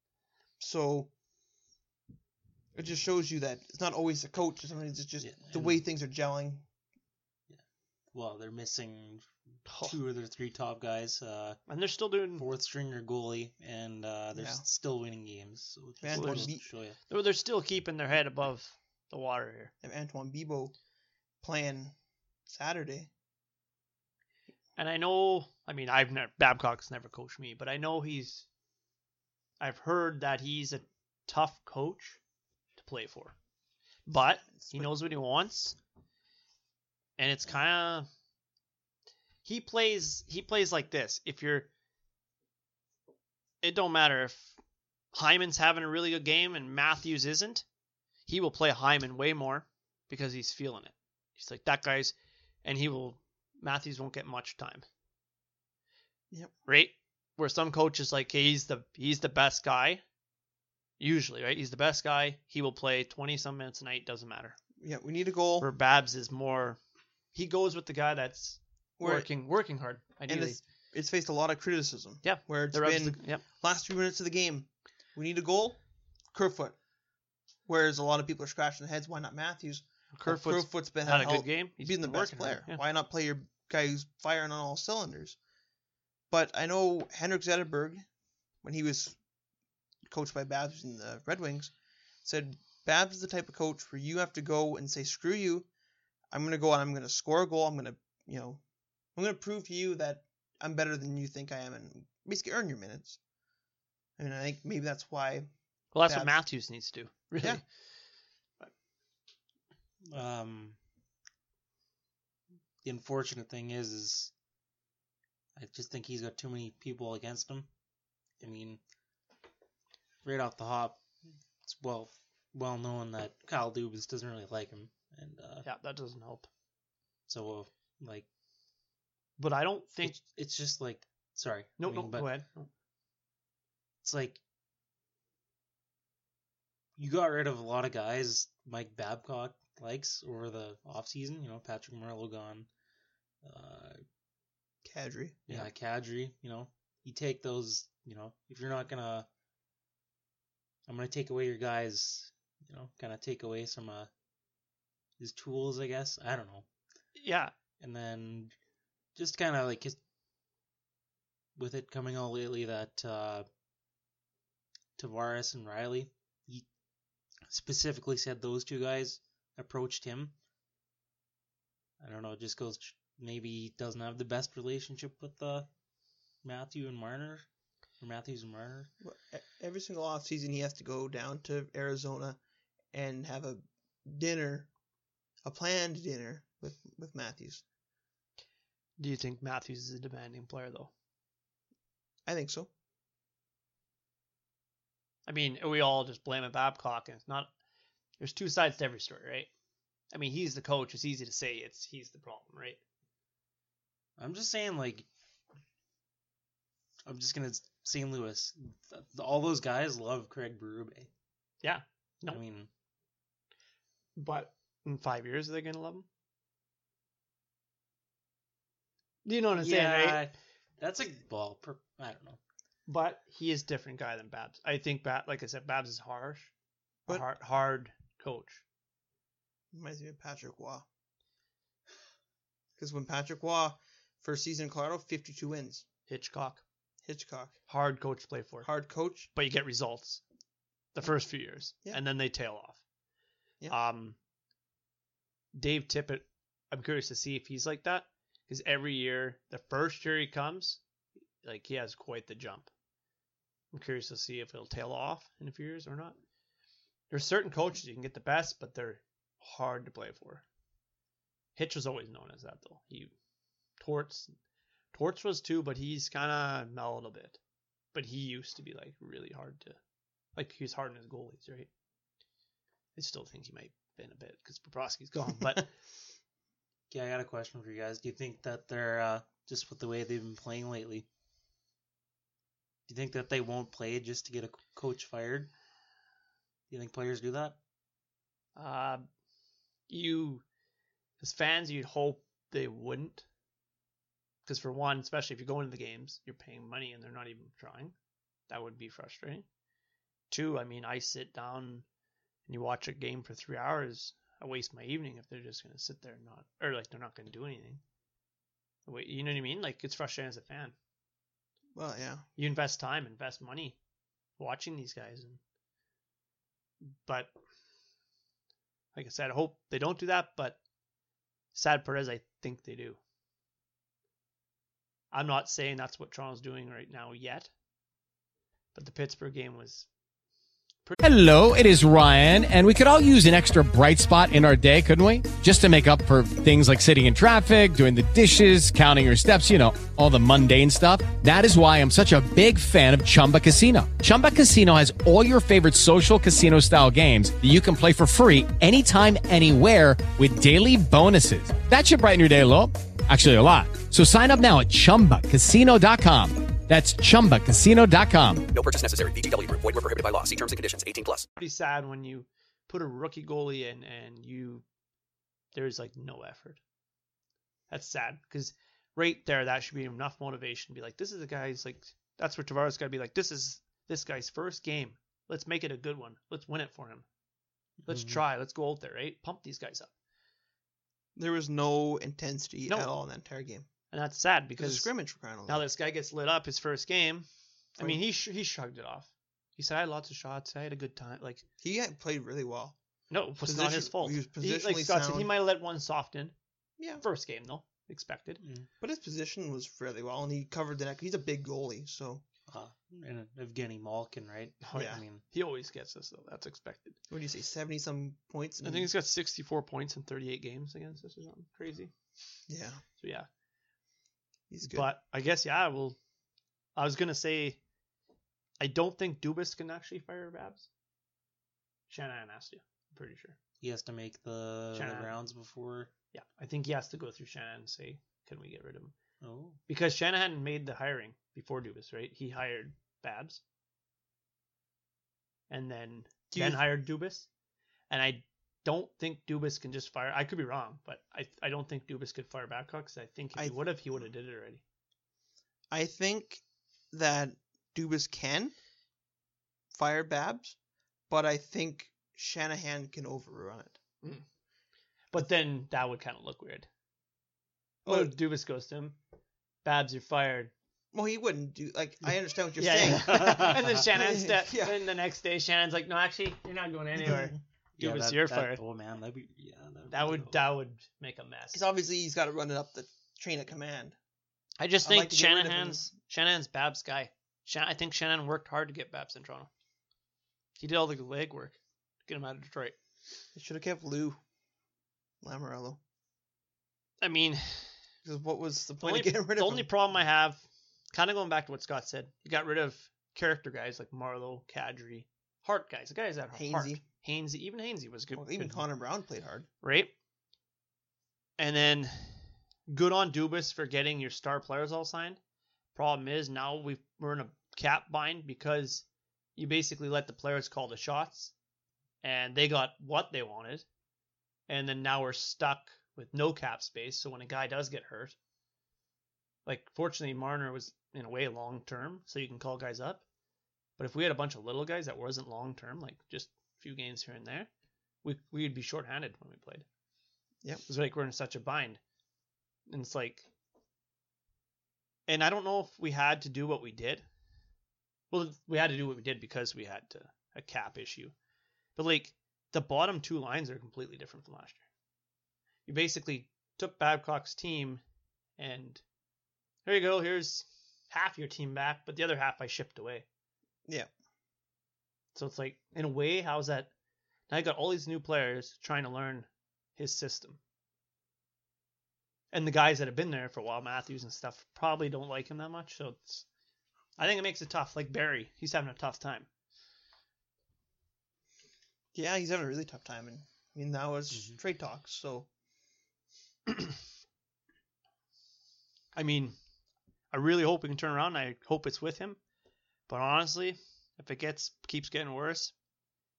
So it just shows you that it's not always the coach. Sometimes it's just the way things are gelling. well, they're missing Oh. two of their three top guys. Uh, and they're still doing fourth stringer goalie, and uh, they're Yeah. still winning games. So it Van just goes Horn to beat- show you. They're, they're still keeping their head above the water here. They have Antoine Bebo playing Saturday. And I know, I mean, I've never Babcock's never coached me, but I know he's. I've heard that he's a tough coach to play for, but he knows what he wants, and it's kind of. He plays. He plays like this. If you're. It don't matter if Hyman's having a really good game and Matthews isn't. He will play Hyman way more because he's feeling it. He's like that guy's, and he will Matthews won't get much time. Yep. Right? Where some coach is like, hey, he's the he's the best guy. Usually, right? He's the best guy. He will play twenty some minutes a night, doesn't matter. Yeah, we need a goal. Where Babs is more he goes with the guy that's Where- working working hard. and Ideally. it's, it's faced a lot of criticism. Yeah. Where it's The refs- been yep. last few minutes of the game, we need a goal, Kerfoot. Whereas a lot of people are scratching their heads, why not Matthews? Well, Kerfoot's Kerfoot's been had a hell- good game. He's He's been the been best working hard, player. yeah. Why not play your guy who's firing on all cylinders? But I know Henrik Zetterberg, when he was coached by Babs in the Red Wings, said Babs is the type of coach where you have to go and say, "Screw you, I'm gonna go and I'm gonna score a goal. I'm gonna, you know, I'm gonna prove to you that I'm better than you think I am, and basically earn your minutes." I mean, I think maybe that's why. Well, that's what Babs- Matthews needs to do. Really. Yeah. Um, the unfortunate thing is, is I just think he's got too many people against him. I mean, right off the hop, it's well well known that Kyle Dubas doesn't really like him, and uh, Yeah, that doesn't help. so uh, like, But I don't think. it's, it's just like, sorry, No, I mean, no, but go ahead. It's like you got rid of a lot of guys Mike Babcock likes over the offseason. You know, Patrick Merlo gone. Uh, Kadri. yeah, Kadri. You know, you take those. You know, if you're not gonna, I'm gonna take away your guys. You know, kind of take away some uh his tools, I guess. I don't know. Yeah. And then just kind of like his, with it coming out lately that uh Tavares and Riley, he specifically said those two guys approached him. I don't know. It just goes. Maybe he doesn't have the best relationship with uh, Matthew and Marner, or Matthews and Marner. Well, e- Every single off season, he has to go down to Arizona and have a dinner, a planned dinner with with Matthews. Do you think Matthews is a demanding player though? I think so. I mean, we all just blame it Babcock, and it's not. There's two sides to every story, right? I mean, he's the coach. It's easy to say it's he's the problem, right? I'm just saying, like, I'm just gonna St. Louis. Th- All those guys love Craig Berube. Yeah. No. I mean, But in five years, are they gonna love him? Do you know what I'm saying, right? That's a ball. Per, I don't know. But he is a different guy than Babs. I think Bab, like I said, Babs is harsh, a But- hard, hard coach. Reminds me of Patrick Waugh. Because when Patrick Waugh first season in Colorado, 52 wins. Hitchcock, Hitchcock, hard coach to play for, hard coach. but you get results the first few years, Yeah. and then they tail off. Yeah. Um, Dave Tippett, I'm curious to see if he's like that because every year, the first year he comes, like he has quite the jump. I'm curious to see if it'll tail off in a few years or not. There's certain coaches you can get the best, but they're hard to play for. Hitch was always known as that though. He Torts Torts was too, but he's kind of mellowed a bit. But he used to be like really hard to, like he was hard on his goalies, right? I still think he might been a bit because Bobrovsky's gone, but Okay, I got a question for you guys. Do you think that they're uh, just with the way they've been playing lately? Do you think that they won't play just to get a c- coach fired? Do you think players do that? uh, you as fans, you'd hope they wouldn't, because for one, especially if you go into the games, you're paying money and they're not even trying. That would be frustrating. Two, I mean, I sit down and you watch a game for three hours. I waste my evening if they're just gonna sit there and not, or like they're not gonna do anything. Wait, you know what I mean? Like it's frustrating as a fan. Well, yeah. You invest time, invest money, watching these guys, and but like I said, I hope they don't do that. But sad part is, I think they do. I'm not saying that's what Toronto's doing right now yet, but the Pittsburgh game was Hello, it is Ryan, and we could all use an extra bright spot in our day, couldn't we? Just to make up for things like sitting in traffic, doing the dishes, counting your steps, you know, all the mundane stuff. That is why I'm such a big fan of Chumba Casino. Chumba Casino has all your favorite social casino style games that you can play for free anytime, anywhere with daily bonuses. That should brighten your day, a little. Actually, a lot. So sign up now at chumbacasino.com. That's chumbacasino.com. No purchase necessary. VGW Group. Void were prohibited by law. See terms and conditions. 18 plus. pretty sad when you put a rookie goalie in and you there's like no effort. That's sad because right there that should be enough motivation to be like this is the guy's like that's where Tavares got to be like this is this guy's first game. Let's make it a good one. Let's win it for him. Let's try. Let's go out there, right? Pump these guys up. There was no intensity No. at all in that entire game. And that's sad Because because a scrimmage for crying out now loud. this guy gets lit up his first game. I mean, he sh- he shrugged it off. He said, "I had lots of shots. I had a good time." Like he had played really well. No, it was not his Position- fault. he was like positionally Scott said, he sound. might have let one soft in. Yeah. First game though, expected. But his position was fairly well, and he covered the neck. He's a big goalie, so. Uh, and Evgeny Malkin, right? Oh, yeah. I mean, He always gets us though. That's expected. What do you say, seventy some points? I think he's got 64 points in 38 games against us or something crazy. Yeah. So yeah. He's good. But I guess yeah, well I was gonna say I don't think Dubas can actually fire Babs. Shanahan has to, I'm pretty sure. he has to make the, the Shanahan. rounds before. Yeah. I think he has to go through Shanahan and say, Can we get rid of him? Oh, Because Shanahan made the hiring before Dubas, right? He hired Babs. And then Do then you- hired Dubas. And I don't think Dubas can just fire I could be wrong, but I I don't think Dubas could fire Babcock 'cause I think if I he would have he would have did it already. I think that Dubas can fire Babs, but I think Shanahan can overrun it. But then that would kind of look weird. Well- Well, Dubas goes to him. Babs, you're fired. Well, he wouldn't do like I understand what you're Yeah, saying. yeah. and then Shannon, Yeah. sta- then the next day, Shannon's like, "No, actually, you're not going anywhere. yeah, Dubas, that- you're that- fired." Oh man, that'd be yeah. That'd That be would dope. that would make a mess. Because obviously he's got to run it up the chain of command. I just I'd think like to get rid of him. Shanahan's Shanahan's Babs guy. Shan- I think Shannon worked hard to get Babs in Toronto. He did all the legwork to get him out of Detroit. They should have kept Lou Lamorello. I mean, Because what was the the point only, of getting rid the of only him? problem I have, kind of going back to what Scott said, you got rid of character guys like Marlowe, Kadri, Hart guys, the guys that have heart. Hainsey. Hainsey, even Hainsey was good. Well, even good- Connor Brown played hard. right? And then good on Dubas for getting your star players all signed. Problem is now we we're in a cap bind because you basically let the players call the shots, and they got what they wanted, and then now we're stuck with no cap space. So when a guy does get hurt, like fortunately Marner was in a way long term, so you can call guys up. But if we had a bunch of little guys that wasn't long term, like just a few games here and there, we we'd be shorthanded when we played. Yep. It's like we're in such a bind. And it's like and I don't know if we had to do what we did. Well, we had to do what we did because we had to, a cap issue. But like the bottom two lines are completely different from last year. You basically took Babcock's team and here you go, here's half your team back, but the other half I shipped away. Yeah. So it's like, in a way, how's that? Now you got all these new players trying to learn his system. And the guys that have been there for a while, Matthews and stuff, probably don't like him that much. So it's, I think it makes it tough. Like Barry, he's having a tough time. Yeah, he's having a really tough time, and I mean that was Mm-hmm. trade talks. So I mean, I really hope we can turn around. and I hope it's with him. But honestly, if it gets keeps getting worse,